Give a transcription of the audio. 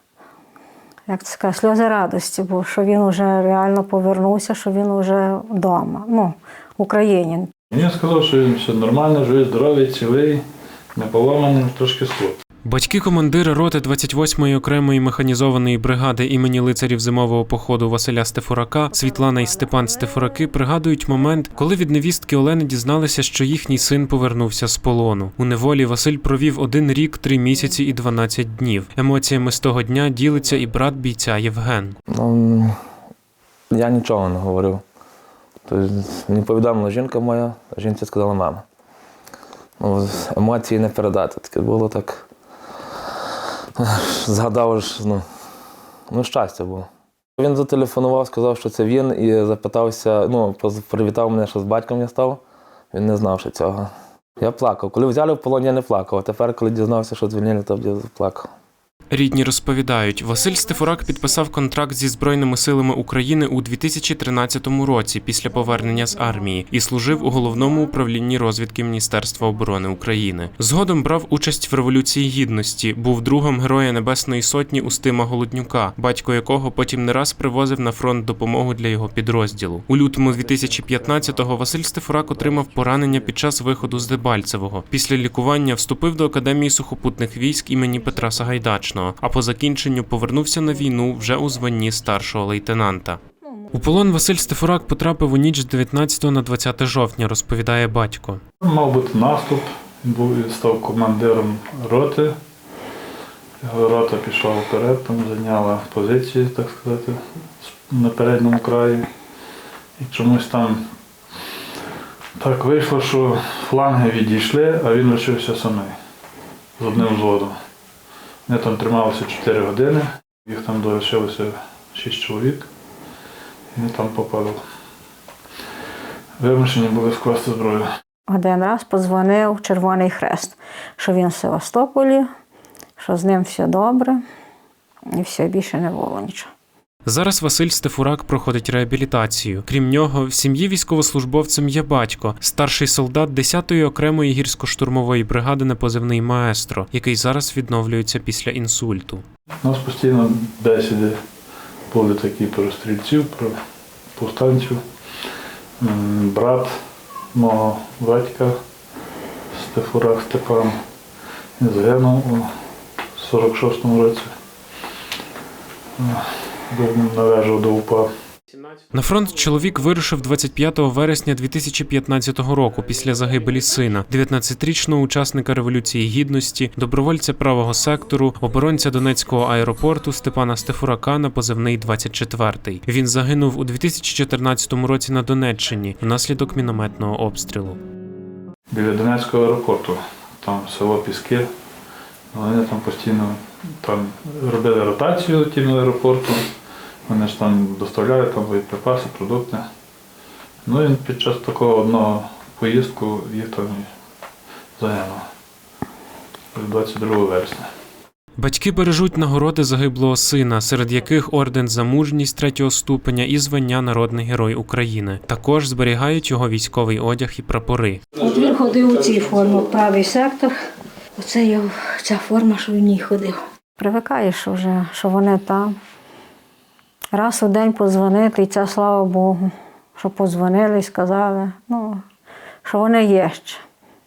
Як це сказати, сльози радості, бо що він вже реально повернувся, що він вже вдома, ну, в Україні. Мені сказав, що він все нормально, живий, здоровий, цілий, не поламаний, трошки схуд. Батьки командира роти 28-ї окремої механізованої бригади імені лицарів зимового походу Василя Стефурака Світлана і Степан Стефураки пригадують момент, коли від невістки Олени дізналися, що їхній син повернувся з полону. У неволі Василь провів один рік, три місяці і 12 днів. Емоціями з того дня ділиться і брат бійця Євген. Ну, я нічого не говорив. Тобто, мені повідомила жінка моя, а жінці сказала мама. Ну, емоції не передати. Таке було так. Згадав, ж, ну, ну, щастя було. Він зателефонував, сказав, що це він, і запитався, ну, привітав мене, що з батьком я став. Він не знав, що цього. Я плакав. Коли взяли в полон, я не плакав. А тепер, коли дізнався, що звільнили, то я плакав. Рідні розповідають, Василь Стефурак підписав контракт зі Збройними силами України у 2013 році після повернення з армії і служив у головному управлінні розвідки Міністерства оборони України. Згодом брав участь в революції гідності, був другом Героя Небесної Сотні Устима Голоднюка, батько якого потім не раз привозив на фронт допомогу для його підрозділу. У лютому 2015-го Василь Стефурак отримав поранення під час виходу з Дебальцевого. Після лікування вступив до Академії сухопутних військ імені Петра Сагайдачного, а по закінченню повернувся на війну вже у званні старшого лейтенанта. У полон Василь Стефурак потрапив у ніч з 19 на 20 жовтня, розповідає батько. Мав бути наступ, був став командиром роти. Його рота пішла вперед, там зайняла позиції, так сказати, на передньому краї. І чомусь там так вийшло, що фланги відійшли, а він лишився самий з одним взводом. Вони там трималися 4 години, їх там долишилося 6 чоловік, і вони там попали. Вимушені були скласти зброю. Один раз подзвонив Червоний Хрест, що він в Севастополі, що з ним все добре, і все більше не було нічого. Зараз Василь Стефурак проходить реабілітацію. Крім нього, в сім'ї військовослужбовцем є батько, старший солдат 10-ї окремої гірсько-штурмової бригади на позивний маестро, який зараз відновлюється після інсульту. У нас постійно бесіди були такі про стрільців, про повстанців. Брат мого батька Стефурак Степан він загинув у 46-му році. Належав до УПА. На фронт чоловік вирушив 25 вересня 2015 року після загибелі сина, 19-річного учасника революції гідності, добровольця правого сектору, оборонця Донецького аеропорту Степана Стефурака на позивний 24-й. Він загинув у 2014 році на Донеччині внаслідок мінометного обстрілу. біля Донецького аеропорту. Там село Піски. Вони там постійно там робили ротацію тим аеропорту. Вони ж там доставляли там боєприпаси, продукти. Ну і під час такого одного поїздку їх там і загинуло. 22 вересня. Батьки бережуть нагороди загиблого сина, серед яких орден за мужність третього ступеня і звання Народний Герой України. Також зберігають його військовий одяг і прапори. От він ходив у цій формі, правий сектор. Оце його ця форма, що в ній ходив. Привикаєш вже, що вони там. Раз у день подзвонити, і це слава Богу, що подзвонили і сказали, ну, що вони є ще.